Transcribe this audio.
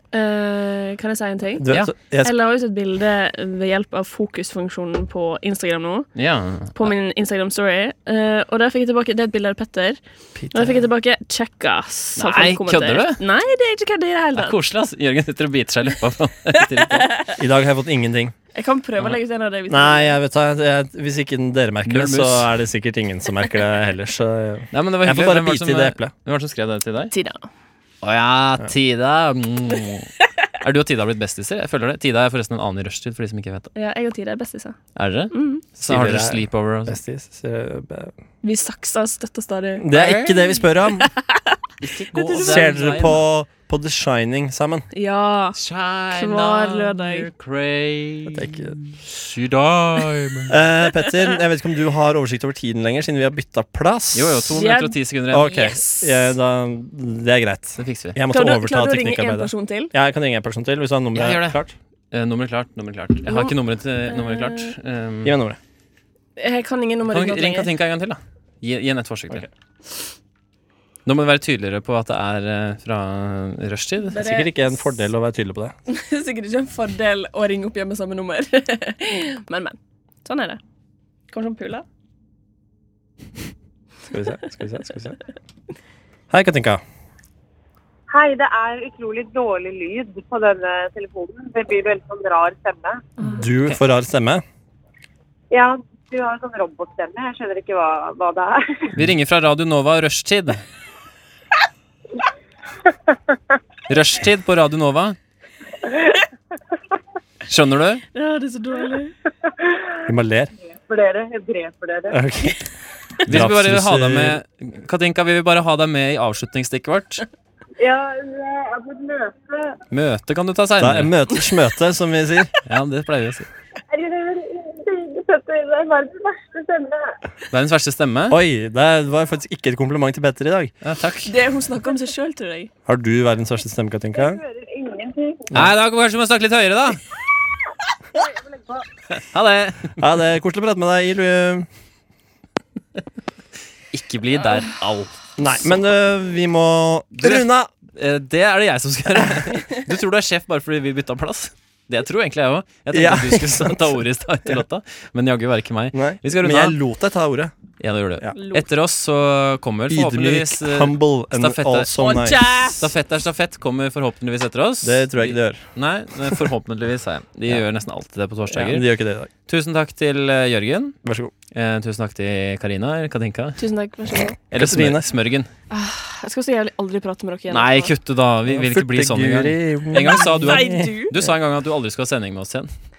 Eh, kan jeg si en ting? Du, Ja. så jeg, Jeg la ut et bilde ved hjelp av fokusfunksjonen på Instagram nå. Ja. På min Instagram-story. eh, og der fikk jeg tilbake Det er et bilde av Petter. Og der fikk jeg tilbake 'Checkass'. har Nei, folk kommentert. kødder Nei, det er ikke kødd i det hele Det er tatt. koselig, ass. Jørgen sitter og biter seg i leppa. I dag har jeg fått ingenting. Jeg kan prøve å legge ut en av det. hvis- Nei, jeg vet da, jeg, hvis ikke dere merker det, Null så mus. er det sikkert ingen som merker det heller. Så eh, Nei, men det var jeg hyggelig. får bare Hvem var bite som- eh, i det eplet. Hvem var det som skrev det til deg? Tida. Å ja, Tida. Mm. Er du og Tida blitt bestiser? Jeg føler det. Tida er forresten en annen i rushtid, for de som ikke vet det. Ja, jeg og Tida er bestiser. Er dere? Mm. Så har dere Tidligere- sleepover og sånn. Besties, sier jeg. Vi saksa støtt og stadig. Det er ikke det vi spør om. sånn. Gå den Ser dere veien. på, på The Shining sammen? Ja. Shine Hver on, lørdag. you crazy Det er ikke... dime. Eh, Petter, jeg vet ikke om du har oversikt over tiden lenger, siden vi har bytta plass. Jo, jo, 210 sekunder igjen. Ok, Yes. jeg, da, det er greit. Det fikser vi. Jeg måtte Klarer du, overta klarer du å ringe én teknikkarbeidet. person til? Ja, jeg kan ringe en person til hvis du har nummeret Ja, gjør det. klart. Eh, nummeret klart, nummeret klart. Jeg har Nå- ikke nummeret, til, nummeret klart. Um, Gi meg nummeret. Jeg kan ingen nummer kan utenat du ring lenger. Katinka en gang til, da. Gi, gi henne et forsøk til. Nå må vi være tydeligere på at det er eh, fra rushtid. Det er sikkert ikke en fordel å være tydelig på det. Det er sikkert ikke en fordel å ringe opp igjen med samme nummer. men, men. Sånn er det. Kanskje hun puler? Skal vi se, skal vi se. skal vi se Hei, Katinka. Hei, det er utrolig dårlig lyd på denne telefonen. Det blir veldig sånn rar stemme. Du får rar stemme. Ja, du har sånn robotstemme. Jeg skjønner ikke hva, hva det er. Vi ringer fra Radio Nova rushtid. Rushtid på Radio Nova. Skjønner du? Ja, det er så dårlig. Vi bare ler. For dere, jeg dreper dere. Ok. Vi vil bare ha deg Drapstrusler. med Katinka, vi vil bare ha deg med i avslutningsstikket vårt. Ja, jeg er på et møte. Møte kan du ta Da eh, er seinere. møte smøte, som vi sier. Ja, det pleier vi å si. Herregud, Det er verdens verste stemme. Verdens verste stemme. Oi, det var faktisk ikke et kompliment til Petter i dag. Ja, takk. Det hun snakker om seg sjøl, tror jeg. Har du verdens verste stemme, Katinka? Jeg hører ingenting. Nei, da kanskje vi må snakke litt høyere, da. Ha det. Ja, det er koselig å prate med deg. i lu- Ikke bli der, au. Nei, men øh, vi må runde av. Eh, Det er det jeg som skal gjøre. Du tror du er sjef bare fordi vi bytta plass? Det tror egentlig jeg òg. Jeg tenkte Ja, at du skulle ta ordet i stad etter låta, men jaggu var det ikke meg. Nei, Vi skal Men runde jeg av. lot deg ta ordet. Ja, det gjorde du. Ja. Etter oss så kommer forhåpentligvis Ydmyk, eh, humble and stafett er- also Og nice. jazz! Stafett er stafett kommer forhåpentligvis etter oss. Det tror jeg ikke det gjør. Nei, men forhåpentligvis, sa jeg. De gjør nesten alltid det på Ja, men torsdager. de gjør ikke det i dag. Tusen takk til eh, Jørgen. Vær så god. Eh, tusen takk til Karina eller Katinka. Tusen takk. Vær så god. Eller Katrine. Smør Smørgen. Jeg skal så jævlig aldri prate med dere igjen. Nei, kutte, da. Vi vil ikke bli sånn engang. Furteguri. En gang sa du, at, altså. Nei, du. du sa en gang at du aldri skal ha sending med oss igjen.